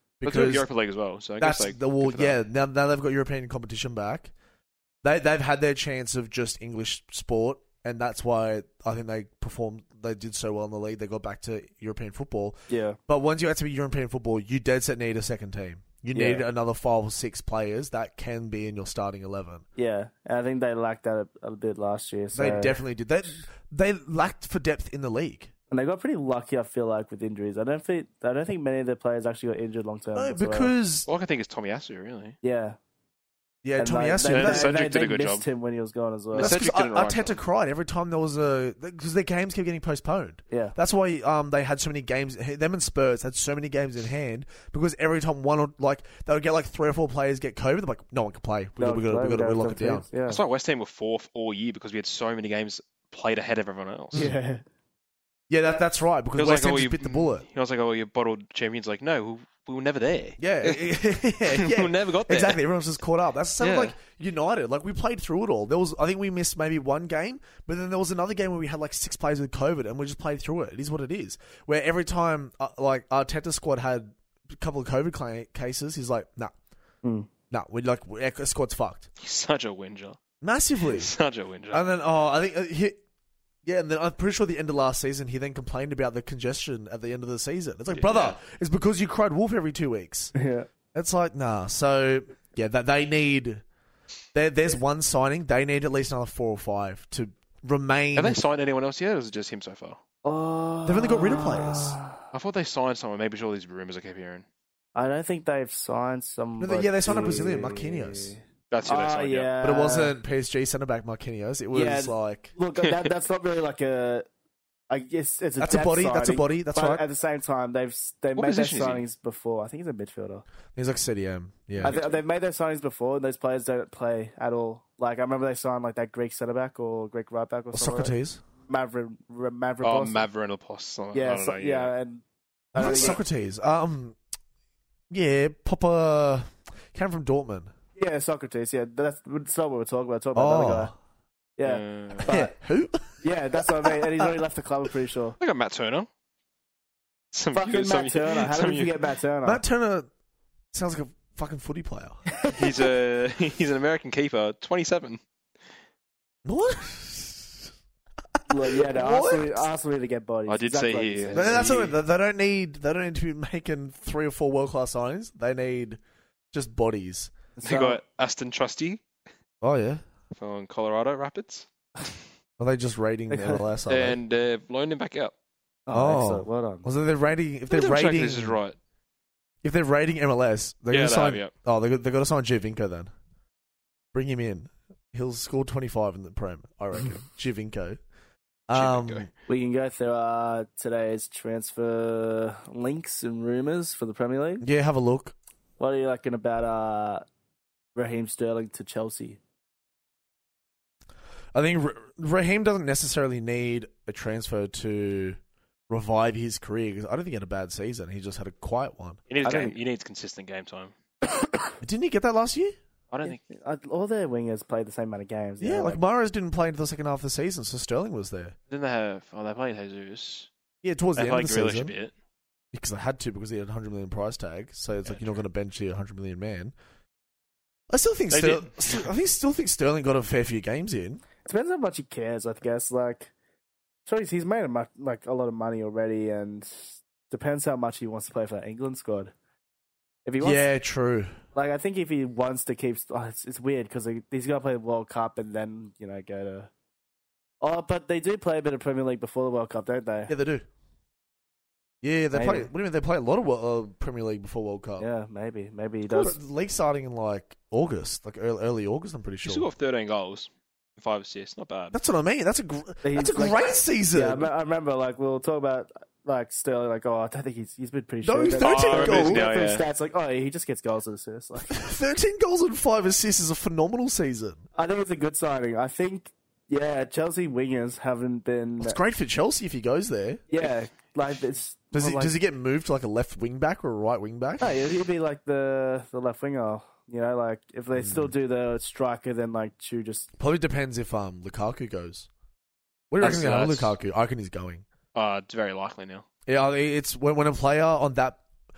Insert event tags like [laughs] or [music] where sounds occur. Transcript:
But they're in because Europa League as well. So I that's guess like the good well, for yeah. that. Now, now they've got European competition back. They they've had their chance of just English sport, and that's why I think they performed. They did so well in the league. They got back to European football. yeah, But once you have to be European football, you dead set need a second team. You need Yeah. another five or six players that can be in your starting eleven. yeah. And I think they lacked that a, a bit last year. So. They definitely did. They they lacked for depth in the league. and they got pretty lucky. I feel like with injuries, I don't think I don't think many of their players actually got injured long term. No, whatsoever. because All I can think is Tommy Asu, really. yeah, yeah, And, Tommy like, Asu. They, Yeah, they, that- Cedric they- did a they good missed job. him when he was gone as well. That's because Cedric didn't rise Arteta up. cried every time there was a because their games kept getting postponed. yeah, That's why um they had so many games. Them and Spurs had so many games in hand because every time one or like they would get like three or four players get COVID. They're like, no one can play. We got we got we got to lock it down. Yeah, That's why West Ham were fourth all year because we had so many games played ahead of everyone else. yeah. [laughs] Yeah, that, that's right It because was West like, Ham oh, just you bit the bullet. He was like, oh, you bottled champions. Like, no, we, we were never there. Yeah, yeah, yeah. we never got there. Exactly, everyone's just caught up. That's the same Yeah. with like United. Like we played through it all. There was, I think we missed maybe one game, but then there was another game where we had like six plays with COVID, and we just played through it. It is what it is. Where every time uh, like our Teta squad had a couple of COVID cla cases, he's like, nah, Mm. nah, we like our squad's fucked He's [laughs] such a whinger. massively. Such a whinger. And then, oh, I think uh, he, yeah, and then I'm pretty sure the end of last season, he then complained about the congestion at the end of the season. It's like, brother, it's because you cried wolf every two weeks. Yeah. It's like, nah. So yeah, that they need. There, there's one signing. They need at least another four or five to remain. Have they signed anyone else yet, or is it just him so far? Oh, They've only got rid of players. I thought they signed someone. Maybe it's all these rumors I keep hearing. Ah, I don't think they've signed some. they- yeah, they signed a Brazilian, Marquinhos. That's who they Oh, signed. yeah. yeah. but it wasn't PSG centre back Marquinhos. It was Yeah. like Look, that, that's not really like a. I guess it's a. that's a depth body. That's a signing, body. That's but right. At the same time, they've s- they've What made their position is he? signings before. I think he's a midfielder. He's like CDM. Yeah. I th- they've made their signings before, and those players don't play at all. Like I remember they signed like that Greek centre back or Greek right back or, Or something. Like Socrates. that. Mavri- Ra- Mavri- Oh, Mavrinopoulos. I Yeah, don't so- know, yeah, and uh, I Not don't think- Socrates. Um. Yeah, Popper came from Dortmund. yeah, Socrates. Yeah, that's, that's not what we're talking about. We're talking about another Oh, guy. Yeah, Uh, yeah. [laughs] who? yeah, that's what I mean. And he's already left the club. I'm pretty [laughs] sure. I got Matt Turner. Some Fucking some- Matt Turner. How some- did you [laughs] forget Matt [laughs] Turner? Matt Turner sounds like a fucking footy [laughs] player. He's a [laughs] he's an American keeper, 27. [laughs] What? Look, yeah, no, What? Arsenal, Arsenal need to get bodies. I did Exactly say what you here- said. They, that's Yeah. what, they they don't need. They don't need to be [laughs] making three or four world class signings. They need just bodies. They So- got Aston Trusty Oh yeah. from Colorado Rapids, Are they just rating the MLS? Are they? and uh, loaned him back out. Oh. Oh, excellent. Well done. Or so they're rating if Let they're them check rating This is right. if they're rating MLS. They're Yeah, gonna they sign. have, yeah. Oh, they got, they got to sign Javinko then. Bring him in. He'll score twenty five in the Prem. I [laughs] reckon Javinko. Um, Javinko. We can go through uh, today's transfer links and rumours for the Premier League. yeah, have a look. What are you liking about uh, Raheem Sterling to Chelsea? I think Ra- Raheem doesn't necessarily need a transfer to revive his career because I don't think he had a bad season. He just had a quiet one. He needs I don't game. think- He needs consistent game time. Didn't he get that last year? I don't think. I- All their wingers played the same amount of games. you Yeah, know, like Mares didn't play into the second half of the season, so Sterling was there. Didn't they have? Oh, they played Jesus. Yeah, towards the They end of played the Grealish a season bit. because I had to because he had a hundred million price tag. So it's Yeah, like you're not true. going to bench the hundred million man. I still think They Ster- did. st- I think still think Sterling got a fair few games in. depends how much he cares. I guess like, so he's, he's made a much, like a lot of money already, and depends how much he wants to play for that England squad. If he wants, Yeah, true. like I think if he wants to keep, oh, it's, it's weird because he's gonna play the World Cup and then you know go to. Oh, but they do play a bit of Premier League before the World Cup, don't they? Yeah, they do. Yeah, they Maybe. play. What do you mean they play a lot of World, uh, Premier League before World Cup? Yeah, maybe, maybe he Of course, does. league starting in like August, like early, early August. I'm pretty He still sure. got 13 goals, and five assists. Not bad. That's what I mean. That's a gr- that's a He's like- great season. Yeah, I me- I remember like we were talking about like Sterling, like oh, I don't think he's he's been pretty No, sure. he's 13 that- I remember goals. looking Yeah, through yeah. Stats like oh, he just gets goals and assists. Like Thirteen goals and five assists is a phenomenal season. I think it's a good signing. I think yeah, Chelsea wingers haven't been It's great for Chelsea if he goes there. yeah like it's Does he like, does he get moved to like a left wing back or a right wing back? no, he'd be like the the left winger. You know, like if they still do the striker, then like Chu just Probably depends if um Lukaku goes. What do you reckon That's- going to that's- Lukaku? I reckon he's going. Uh, it's very likely now. Yeah, I mean, it's when when a player on that